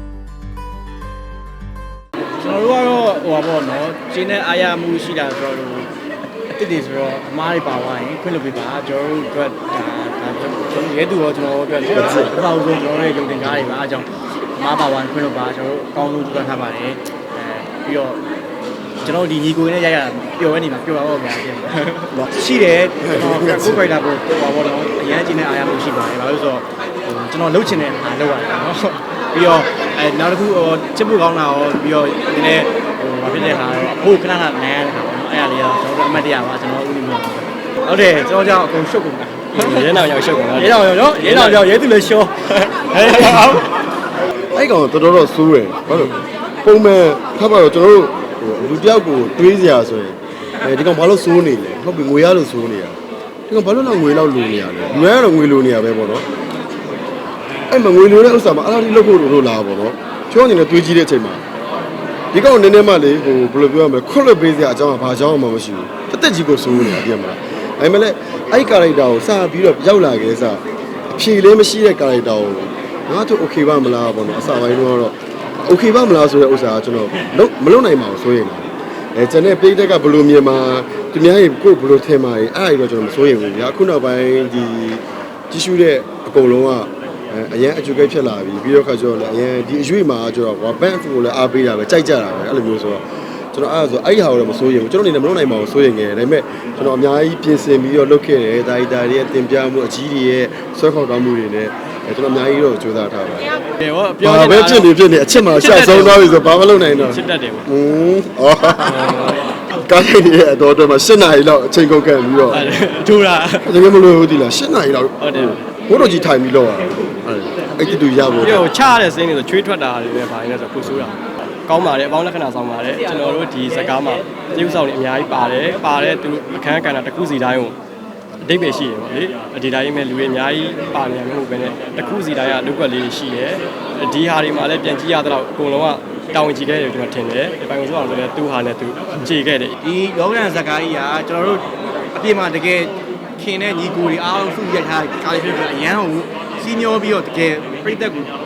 ကျွန်တော်တို့ကတော့ဟိုပါပေါ့နော်ကျင်းတဲ့အားရမှုရှိတာဆိုတော့အစ်စ်တွေဆိုတော့အမားတွေပါသွားရင်ခွင့်လုပ်ပေးပါကျွန်တော်တို့အတွက်ဒါဒါ ကျွန်တော်ရဲသူရောကျွန်တော်တို့အတွက်အကောင်းဆုံးကျွန်တော်တို့ရဲ့ယုံတင်ကားတွေပါအကြောင်းအမားပါသွားရင်ခွင့်လုပ်ပါကျွန်တော်တို့အကောင်းဆုံးကြိုးစားထားပါတယ်အဲပြီးတော့ကျွန်တော်ဒီညီကိုနဲ့ရိုက်ရတာပျော်ရနေမှာပျော်ပါတော့ဗျာရှင်ရှိတယ်ကျွန်တော်ကိုယ်ခိုက်တာပေါ့ဟိုပါပေါ့နော်အရန်ကျင်းတဲ့အားရမှုရှိပါတယ်ဘာလို့ဆိုတော့ကျွန်တော်လှုပ်ချင်တဲ့အားလုပ်ရတယ်နော်ပြီးတော့အဲနောက်တစ်ခုဟိုချစ်ဖို့ကောင်းတာရောပြီးတော့ဒီနေ့ဟိုဘာဖြစ်တဲ့ဟာတော့အဖို့ခဏခဏနိုင်ရတဲ့ဟာပေါ့နော်အဲ့ဒါလေးတော့ကျွန်တော်တို့အမှတ်တရပါကျွန်တော်ဦးနေမျိုးဟုတ်တယ်ကျွန်တော်ကြောင့်အကုန်ရှုပ်ကုန်တာ ရဲနောင်ရောက်ရှုပ်ကုန်တာရဲတော်ရောနော်ရဲတော်ကြောင့်ရဲသူလည်းရှောဟဲ့အောင်အဲ့ကောင်တော်တော်တော့စိုးတယ်ဘာလို့ပုံမှန်ခပ်ပါတော့ကျွန်တော်တို့ဟိုလူတယောက်ကိုတွေးစရာဆိုရင်အဲဒီကောင်ဘာလို့စိုးနေလဲဟုတ်ပြီငွေရလို့စိုးနေတာဒီကောင်ဘာလို့တော့ငွေလောက်လိုနေရလဲငွေရတော့ငွေလိုနေရပဲပေါ့နော်အဲ့မငွေလိုတဲ့ဥစ္စာမှာအားလုံးလုတ်ဖို့လိုလာပေါ့နော်ကျောင်းအနေနဲ့တွေးကြည့်တဲ့အချိန်မှာဒီကောင်နည်းနည်းမှလေဟိုဘယ်လိုပြောရမလဲခွတ်လွတ်ပေးစရာအကြောင်းကဘာအကြောင်းမှမရှိဘူးတက်တက်ကြီးကိုစိုးနေတာပြင်မလား ဒါပေမဲ့လည်းအဲ့ character ကိုစပြီးတော့ရောက်လာခဲ့စအဖြေလေးမရှိတဲ့ character ကိုငါတို့ okay ပါမလားပေါ့နော်အစပိုင်းတော့ okay ပါမလားဆိုတဲ့ဥစ္စာကကျွန်တော်မလုပ်နိုင်ပါဘူးဆိုရင်အဲကျွန်내ပိတ်တက်ကဘယ်လိုမြင်မှာသူများရေကိုဘယ်လိုထင်မှာရေအဲ့အဲ့တော့ကျွန်တော်မစိုးရင်ဘူးဗျာအခုနောက်ပိုင်းဒီကြီးရှုတဲ့အကုန်လုံးကအရန်အကျုပ်ကိဖြစ်လာပြီပြီးတော့ခါကျတော့လည်းအရန်ဒီအရွေ့မှာကျတော့ကွာ bank ကိုလည်းအားပေးတာပဲကြိုက်ကြတာပဲအဲ့လိုမျိုးဆိုတော့ ကျွန်တော်အဲ့ဒါဆိုအဲ့ဒီဟာကိုတော့မစိုးရင်ဘူးကျွန်တော်အနေနဲ့မလုပ်နိုင်ပါဘူးစိုးရင်ငယ်ဒါပေမဲ့ကျွန်တော်အများကြီးပြင်ဆင်ပြီးတော့လုပ်ခဲ့တယ်ဒါဒီတာတွေရဲ့တင်ပြမှုအကြီးတွေရဲ့ဆွဲခေါ်ကောင်းမှုတွေနဲ့အဲကျွန်တော်အများကြီးတော့ကြိုးစားထားပါတယ်တယ်ဟောပြောပဲဖြစ်နေဖြစ်နေအချက်မှာရှာဆုံးသွားပြီဆိုဘာမလုပ်နိုင်တော့ချစ်တတ်တယ်ပေါ့อืมအော်ကားရည်ရဲ့အတော်တော်မှာ7နာရီလောက်အချိန်ကုန်ခဲ့ပြီးတော့ထူတာတကယ်မလို့ဟုတ်ဒီလား7နာရီလောက်ဟုတ်တယ်ဘိုးတော်ကြီးထိုင်ပြီးလောက်ရအဲ့ဒီတူရဖို့ပြီးတော့ချရတဲ့စိမ့်တွေဆိုချွေးထွက်တာတွေပဲဘာလဲဆိုပူဆိုးတာ ကောင်းပါတယ်အပေါင်းလက္ခဏာဆောင်ပါတယ်ကျွန်တော်တို့ဒီစကားမှာတရုပ်ဆောင်တွေအများကြီးပါတယ်ပါတယ်သူအခန်းကဏ္ဍတစ်ခုစီတိုင်းကိုအတိတ်ပဲရှိရပါလေဒီတိုင်းမဲ့လူတွေအများကြီးပါနေရမှာမဟုတ်ဘဲနဲ့တစ်ခုစီတိုင်းကလုတ်ကွက်လေးတွေရှိတယ်ဒီဟာတွေမှာလည်းပြန်ကြည့်ရတော့အကုန်လုံးကတောင်းဝင်ကြည့်ခဲ့တယ်ကျွန်တော်ထင်တယ်ဒီပိုင်းကိုဆိုအောင်ဆိုလည်းသူ့ဟာနဲ့သူကြည့်ခဲ့တယ်ဒီလောကရန်ဇာတ်ကားကြီးကကျွန်တော်တို့အပြစ်မှာတကယ်ခင်တဲ့ညီကိုတွေအားလုံးစုရက်ထားကားလေးဖြစ်ပြီးအရန်ကိုစီးမျောပြီးတော့တကယ်ပြိသက်ကို